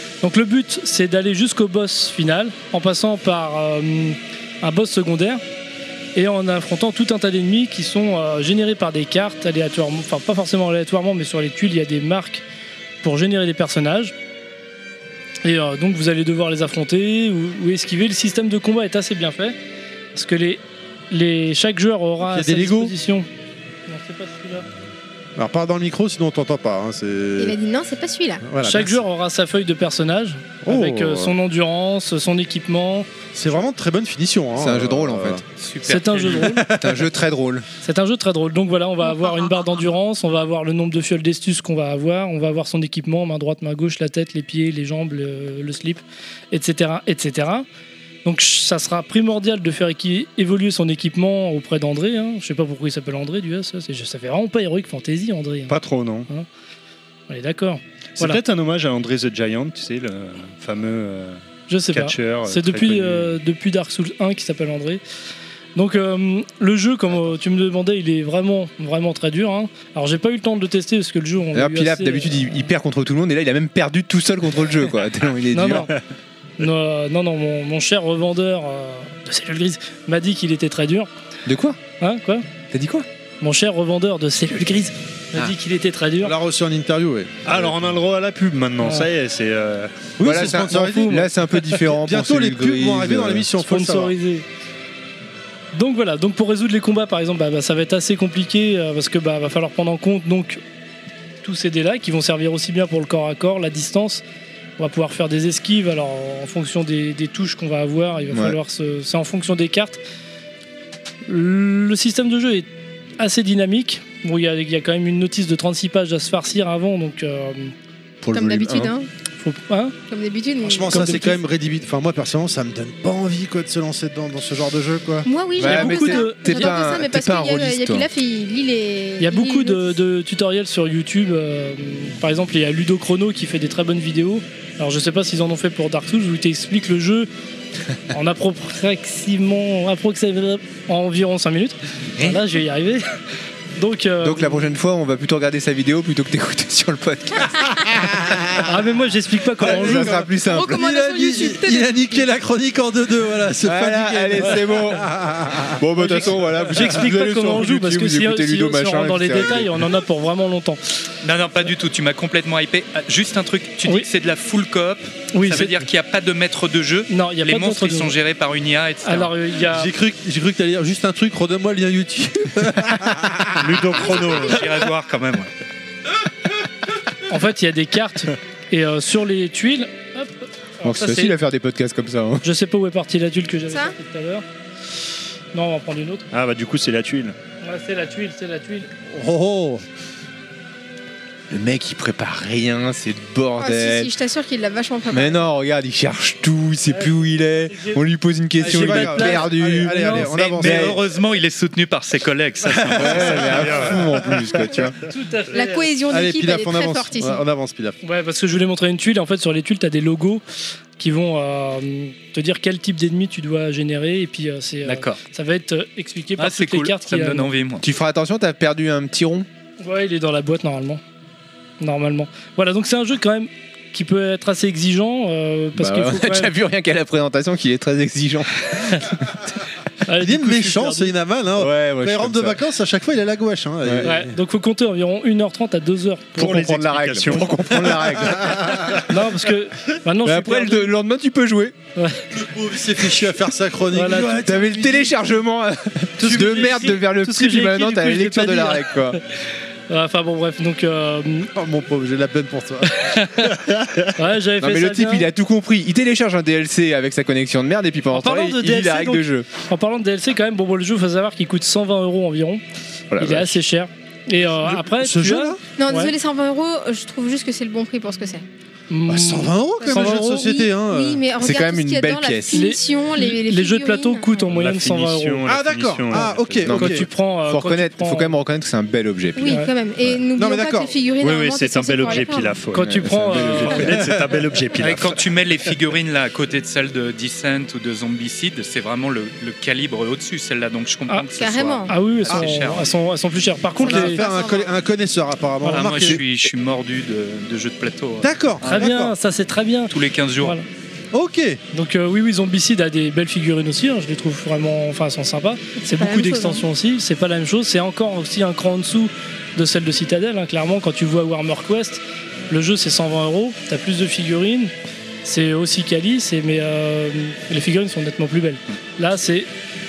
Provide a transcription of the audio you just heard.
Donc le but, c'est d'aller jusqu'au boss final, en passant par euh, un boss secondaire et en affrontant tout un tas d'ennemis qui sont euh, générés par des cartes aléatoirement, enfin pas forcément aléatoirement, mais sur les tuiles il y a des marques pour générer des personnages. Et euh, donc vous allez devoir les affronter ou, ou esquiver. Le système de combat est assez bien fait parce que les, les chaque joueur aura Il y a des à sa Lego disposition. Non, c'est pas celui-là. Alors parle dans le micro, sinon on t'entend pas. hein, Il a c'est... dit non, c'est pas celui-là. Voilà, Chaque merci. joueur aura sa feuille de personnage Oh, avec euh, son endurance, son équipement. C'est vraiment de très bonne finition. hein. C'est un jeu de rôle en Euh, fait. C'est un jeu de rôle. C'est un jeu très drôle. C'est un jeu très drôle. Donc voilà, on va avoir une barre d'endurance, on va avoir le nombre de fioles d'estus qu'on va avoir, on va avoir son équipement, main droite, main gauche, la tête, les pieds, les jambes, le, le slip, etc., etc. Donc ch- ça sera primordial de faire équi- évoluer son équipement auprès d'André. hein. Je sais pas pourquoi il s'appelle André du S. c'est- Ça fait vraiment pas Heroic Fantasy, André. hein. Pas trop, non. On est d'accord. C'est Voilà. peut-être un hommage à André the Giant, tu sais, le fameux euh, Je sais pas. catcheur. Oh, euh, C'est très depuis, connu. euh, depuis Dark Souls 1 qui s'appelle André. Donc euh, le jeu, comme euh, tu me demandais, il est vraiment vraiment très dur. hein. Alors j'ai pas eu le temps de le tester parce que le jeu on l'a D'ailleurs, eu Pilap, assez, euh, d'habitude, il, il perd contre tout le monde et là, il a même perdu tout seul contre le jeu, quoi. Tellement il est non, dur. non. non, euh, non, non, mon, mon cher revendeur euh, de cellules grises m'a dit qu'il était très dur. De quoi Hein, quoi T'as dit quoi Mon cher revendeur de cellules grises m'a Ah. dit qu'il était très On dur. l'a reçu en interview, oui. Alors on a le droit à la pub maintenant, Ah. ça y est, c'est. euh, Oui, Voilà, c'est ça- sponsorisé. Là, c'est un peu différent. pour Bientôt les celui pubs grise, vont arriver dans euh, l'émission, faut le savoir. sponsorisé. Donc voilà, donc pour résoudre les combats par exemple, bah, bah, ça va être assez compliqué euh, parce que bah, va falloir prendre en compte donc tous ces dés-là qui vont servir aussi bien pour le corps à corps, la distance. On va pouvoir faire des esquives. Alors en fonction des, des touches qu'on va avoir, il va Ouais. falloir se- c'est en fonction des cartes. Le système de jeu est assez dynamique. Bon, il y, a- il y a quand même une notice de 36 pages à se farcir avant, donc euh, Pour le volume Comme d'habitude, un. hein. faut hein Comme d'habitude. mais- Franchement, Comme ça c'est d'habitude. quand même rédhibitoire. Enfin, moi personnellement, ça me donne pas envie quoi de se lancer dedans dans ce genre de jeu quoi. Moi, oui, Ouais, j'aime mais beaucoup t'es- ça. t'es J'adore pas ça, un- mais t'es parce qu'il pas y un a, il y rôliste, a toi. Pilaf, il lit les. Il y a lit beaucoup les de, notes. de tutoriels sur YouTube. euh, par exemple, il y a Ludo Chrono qui fait des très bonnes vidéos. Alors, je sais pas s'ils en ont fait pour Dark Souls où ils t'expliquent le jeu en approximativement, approximativement environ 5 minutes. Là, je vais y arriver. Donc, euh, Eh Donc la prochaine fois, on va plutôt regarder sa vidéo plutôt que d'écouter sur le podcast. ah, mais moi, j'explique pas comment on joue. ça sera plus simple. Il a, dit- il a niqué la chronique en 2-2, voilà, c'est Voilà, fatigué. allez, c'est bon. bon, bah, de toute façon, voilà. vous- J'explique vous pas allez sur comment on joue YouTube, parce que vous si, écoutez si- Ludo, si on machin, rentre dans les etc. détails, on en a pour vraiment longtemps. Non, non, pas du tout. Tu m'as complètement hypé. Ah, Juste un truc. Tu Oui. dis que c'est de la full coop. Oui, ça c'est- veut dire qu'il n'y a pas de maître de jeu. Non, il y a Les pas de monstres, contre- ils sont gérés par une IA, etc. Alors, euh, il y a. J'ai cru, que- j'ai cru que t'allais dire juste un truc, redonne-moi le lien YouTube. Ludo Chrono. J'irai voir quand même. ouais. En fait, il y a des cartes et euh, sur les tuiles. Hop, Bon, Alors, c'est ça, facile c'est- à faire des podcasts comme ça. hein. Je sais pas où est partie la tuile que j'avais Ça sortie tout à l'heure. Non, on va en prendre une autre. Ah bah du coup c'est la tuile. Ouais, c'est la tuile, c'est la tuile. Oh, oh. Le mec, il prépare rien, c'est le Ah, si, bordel. si, je t'assure qu'il l'a vachement préparé. Mais non, regarde, il cherche tout, il sait plus où il est. On lui pose une question, Allez, j'y il vais, est là. perdu. Allez, allez, allez, Non, on Mais, avance. mais heureusement, il est soutenu par ses collègues. Ça, c'est- Ouais, mais à fond en plus, quoi, tu vois. Tout à fait. La cohésion Allez, d'équipe, elle Pilaf, est on très avance. forte ici. Ouais, On avance, Pilaf. Ouais, parce que je voulais montrer une tuile. En fait, sur les tuiles, t'as des logos qui vont euh, te dire quel type d'ennemi tu dois générer. Et puis, euh, c'est, euh, D'accord. ça va être euh, expliqué par Ah, c'est toutes les cool. cartes Ça qu'il me y a. donne envie, moi. Tu feras attention, t'as perdu un petit rond. Ouais, il est dans la boîte normalement. Normalement. Voilà, donc c'est un jeu quand même qui peut être assez exigeant euh, parce Bah, qu'il on faut a quand déjà même... vu rien qu'à la présentation qu'il est très exigeant. Allez, Il est du coup, je suis méchant, perdu. ce Inaman. Hein. Ouais, Quand ouais. il rentre de vacances, à chaque fois, il a la gouache. Hein. Ouais. Et- Ouais, donc faut compter environ 1h30 à 2h. Pour, Pour les comprendre la règle. explications. Pour comprendre la règle. Non, parce que maintenant Mais je suis après, perdu. le lendemain, tu peux jouer. Le pauvre, il s'est fait chier à faire sa chronique. Voilà, Ouais, T'avais le téléchargement euh, Tout ce que de j'ai merde de écrit- vers le tout ce psy, que j'ai puis maintenant écrit, t'as du la coup, je l'ai lecture pas de la dit. règle quoi. Ouais, Enfin bon, bref, donc euh, Oh mon pauvre, j'ai de la peine pour toi. ouais, j'avais Non fait mais ça le type bien. il a tout compris, il télécharge un DLC avec sa connexion de merde et puis pendant En ce temps parlant il de il lit DLC, la règle donc- de jeu. En parlant de DLC, quand même, bon, bon, le jeu, faut savoir qu'il coûte 120 euros environ. Voilà, il est voilà. assez cher. Et euh, après, ce tu jeu as- là Non, Ouais. Ah, désolé, 120 euros, je trouve juste que c'est le bon prix pour ce que c'est. hmm, Bah, 120 euros quand même, le 120 jeu de euros. société. hein, euh. Oui, mais C'est quand regarde même tout ce une qu'il y a belle dedans, la pièce. finition, les, les les jeux de plateau figurines. coûtent en La moyenne 120 euros. finition, Ah, la euh, d'accord. finition, Ah, la- ok, Non, Quand ok. tu prends. euh, Faut, quand tu reconnaître, prends- faut quand même reconnaître que c'est un bel objet. Oui, quand même. Et Non, n'oublions mais pas que d'accord. les figurines. Oui, à oui, moment, c'est t'es un bel censé objet pouvoir les pilaf. ouais. Quand tu Ouais, prends. c'est un euh, Honnête, C'est un bel objet Ouais, pilaf. quand tu mets les figurines là à côté de celle de Descent ou de Zombicide, c'est vraiment le, le calibre au-dessus celle-là. Donc je comprends Ah, que ce Carrément. soit. Ah oui, elles C'est sont, cher. elles sont, elles sont plus chères. Par On contre, a les- affaire à un, coll- un connaisseur apparemment. Voilà, Ah, moi Remarque, je j'ai- suis, je suis mordu de, de jeux de plateau. D'accord. très bien, d'accord. ça c'est très bien. Tous les 15 jours. Voilà. Ok. Donc euh, oui, oui, Zombicide a des belles figurines aussi. hein, je les trouve vraiment, enfin, elles sont sympas. C'est pas la beaucoup même chose, hein. d'extensions aussi. C'est pas la même chose. C'est encore aussi un cran en dessous de celle de Citadel. hein. Clairement, quand tu vois Warhammer Quest, le jeu c'est 120 euros. T'as plus de figurines. C'est aussi quali, c'est- mais euh, les figurines sont nettement plus belles. Là, c'est,